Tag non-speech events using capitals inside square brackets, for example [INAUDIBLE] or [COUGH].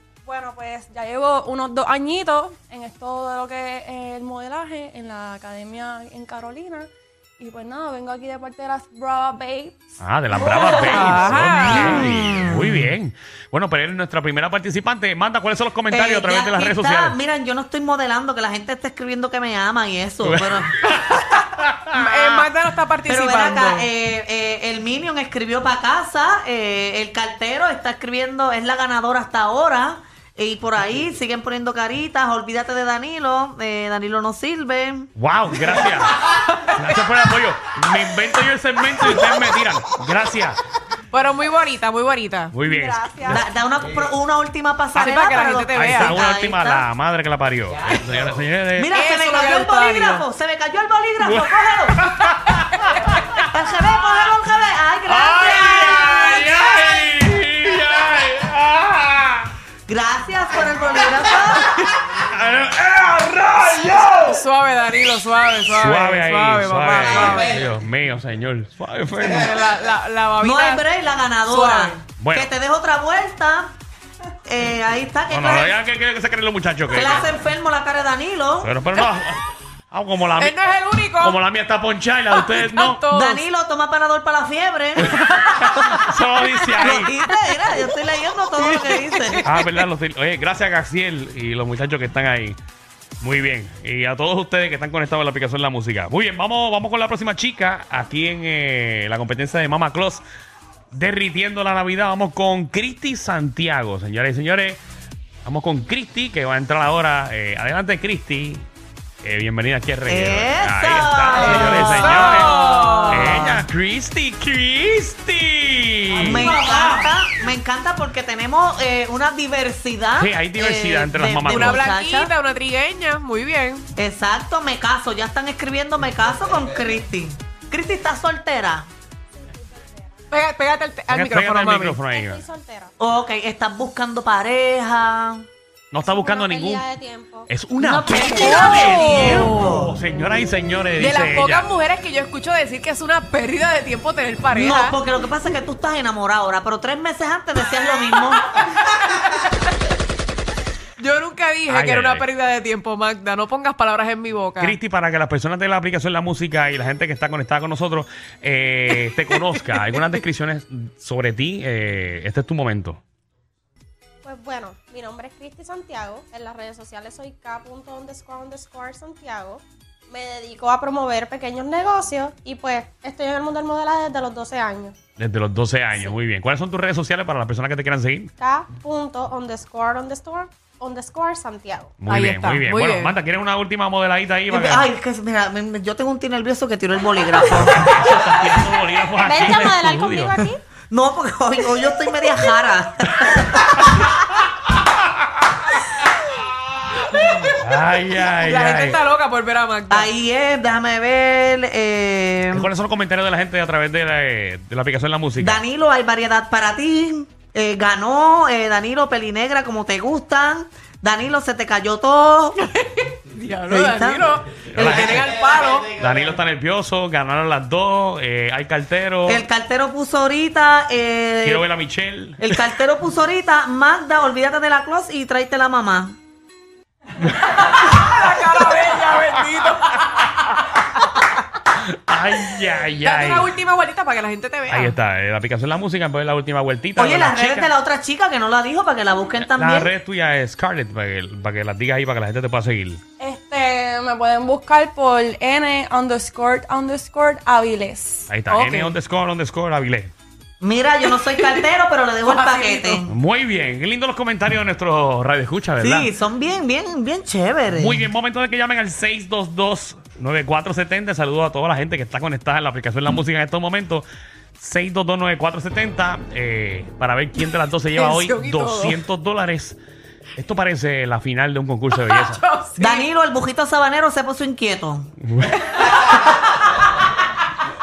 Bueno, pues ya llevo unos dos añitos en esto de lo que es el modelaje en la academia en Carolina. Y pues nada, vengo aquí de parte de las Brava Babes. Ah, de las Bravas Ajá. Babes. Ok, Muy bien. Bueno, pero eres nuestra primera participante. Manda cuáles son los comentarios Pero a través Eh, ya de las aquí redes está. sociales. Miren, yo no estoy modelando, que la gente está escribiendo que me ama [LAUGHS] y eso. Pero, Eh, Magda no pero está participando. ven acá, eh, eh, el Minion escribió para casa, eh, el cartero está escribiendo, es la ganadora hasta ahora. Y por ahí siguen poniendo caritas, olvídate de Danilo, eh, Danilo no sirve. Wow, gracias. Gracias por el apoyo. Me invento yo el segmento y ustedes me tiran. Gracias. Pero muy bonita, muy bonita. Muy bien. Gracias. Da, da una, pro- una última pasarela Así para que la gente los- te Ahí vea. está, una Ahí última, está. la madre que la parió. Señoras y señores. Mira, Eso se me es lo que cayó le el gusta a Danilo. bolígrafo, se me cayó el bolígrafo, [LAUGHS] cógelo. Al revés, cógelo al revés. Ay, ¡Ay, ay, gracias. ay! ay, ah. Gracias por el bolígrafo. Suave, Danilo, suave, suave. Suave ahí, suave, papá, suave. Dios mío, señor. Suave, Eh, Fernan. La, la, la babita. No eh, hay break, la ganadora. Suave. Bueno. Que te dejo otra vuelta. Eh, ahí está, que No, no, no, clase, ya que, que, que se creen los muchachos. Que, clase enfermo la cara de Danilo. pero, [LAUGHS] pero no. Ah, como la, Él no mía, Este es el único. como la mía está ponchada y la de ustedes no. Todos. Danilo, toma panador para la [LAUGHS] fiebre. Solo dice lo ahí. dice, mira, yo estoy leyendo todo lo que dice. Ah, verdad. Los, oye, gracias a Gaciel y los muchachos que están ahí. Muy bien. Y a todos ustedes que están conectados a la aplicación La Música. Muy bien, vamos, vamos con la próxima chica aquí en eh, la competencia de Mama Claus. Derritiendo la Navidad. Vamos con Cristi Santiago, señores y señores. Vamos con Cristi, que va a entrar ahora. Eh, adelante, Cristi. Eh, bienvenida aquí a Reguero. Ahí está, ¡Eso! señores y señores. ¡Eso! Ella, Cristi, Cristi. Me encanta, me encanta porque tenemos eh, una diversidad. eh, Sí, hay diversidad entre las de- mamás. de Una muchachas. blanquita, una trigueña. Muy bien. Exacto, me caso. Ya están escribiendo me caso con Cristi. Cristi está soltera. Pega- pégate al, te- al Pégate micrófono, al mami. micrófono ahí. Estoy soltera. Ok, estás buscando pareja. No está buscando Una ningún. pérdida de tiempo. Es una No, pérdida ¡Oh! de tiempo. Señoras y señores, De dice las ella. pocas mujeres que yo escucho decir que es una pérdida de tiempo tener pareja. [LAUGHS] No, porque lo que pasa es que tú estás enamorado ahora, pero tres meses antes decías lo mismo. dije Ay, que era ay, una ay. pérdida de tiempo, Magda. No pongas palabras en mi boca. Cristi, para que las personas de la aplicación La Música y la gente que está conectada con nosotros eh, te conozca, algunas descripciones sobre ti, eh, este es tu momento. Pues bueno, mi nombre es Cristi Santiago. En las redes sociales soy K. underscore underscore Santiago. Me dedico a promover pequeños negocios y pues estoy en el mundo del modelaje desde los 12 años. Desde los 12 años, muy bien. ¿Cuáles son tus redes sociales para las personas que te quieran seguir? K. underscore underscore underscore Santiago. Muy Ahí bien, está, muy bien. muy bueno, bien. Manda, ¿quieres una última modeladita ahí? para que- [LAUGHS] Ay, es que mira, me- me- yo tengo un tío nervioso que tiró el bolígrafo. Estás tirando bolígrafos aquí Vente en a el modelar estudio. conmigo aquí. [LAUGHS] No, porque hoy, hoy yo estoy media jara. Ay, ay, la gente ay. está loca por ver a Magda. Ahí es, déjame ver. eh, ¿Cuáles son los comentarios de la gente a través de la, eh, de la aplicación La Música? Danilo, hay variedad para ti. Eh, ganó eh, Danilo Pelinegra como te gustan. Danilo, se te cayó todo. Diablo, Ahí está. Danilo. La El que gente- tenga el palo. Danilo está nervioso, ganaron las dos, eh, hay cartero. El cartero puso ahorita. eh, Quiero ver a Michelle. el cartero puso ahorita. Magda, olvídate de la clos y tráete la mamá. La cara bella, bendito. [LAUGHS] Ay, ay, Date ay. una última vueltita para que la gente te vea. Ahí [LAUGHS] está, eh, la aplicación La Música, pues la última vueltita. Oye, con las redes chicas. de la otra chica que no la dijo para que la busquen también. La red tuya es Scarlett, para que, para que las digas ahí, para que la gente te pueda seguir. Este, me pueden buscar por N underscore underscore Avilés. Ahí está, Ok. N underscore, underscore, Avilés. Mira, yo no soy cartero, pero le dejo el Facilito. paquete. Muy bien, qué lindos los comentarios de nuestros radioescuchas, ¿verdad? Sí, son bien, bien, bien chéveres. Muy bien, momento de que llamen al 622-9470. Saludos a toda la gente que está conectada en la aplicación La Música en estos momentos. 622-9470 eh, para ver quién de las dos se lleva hoy Tensión y todo. 200 dólares. Esto parece la final de un concurso de belleza. Yo [LAUGHS] sí. Danilo, el bujito sabanero se puso inquieto.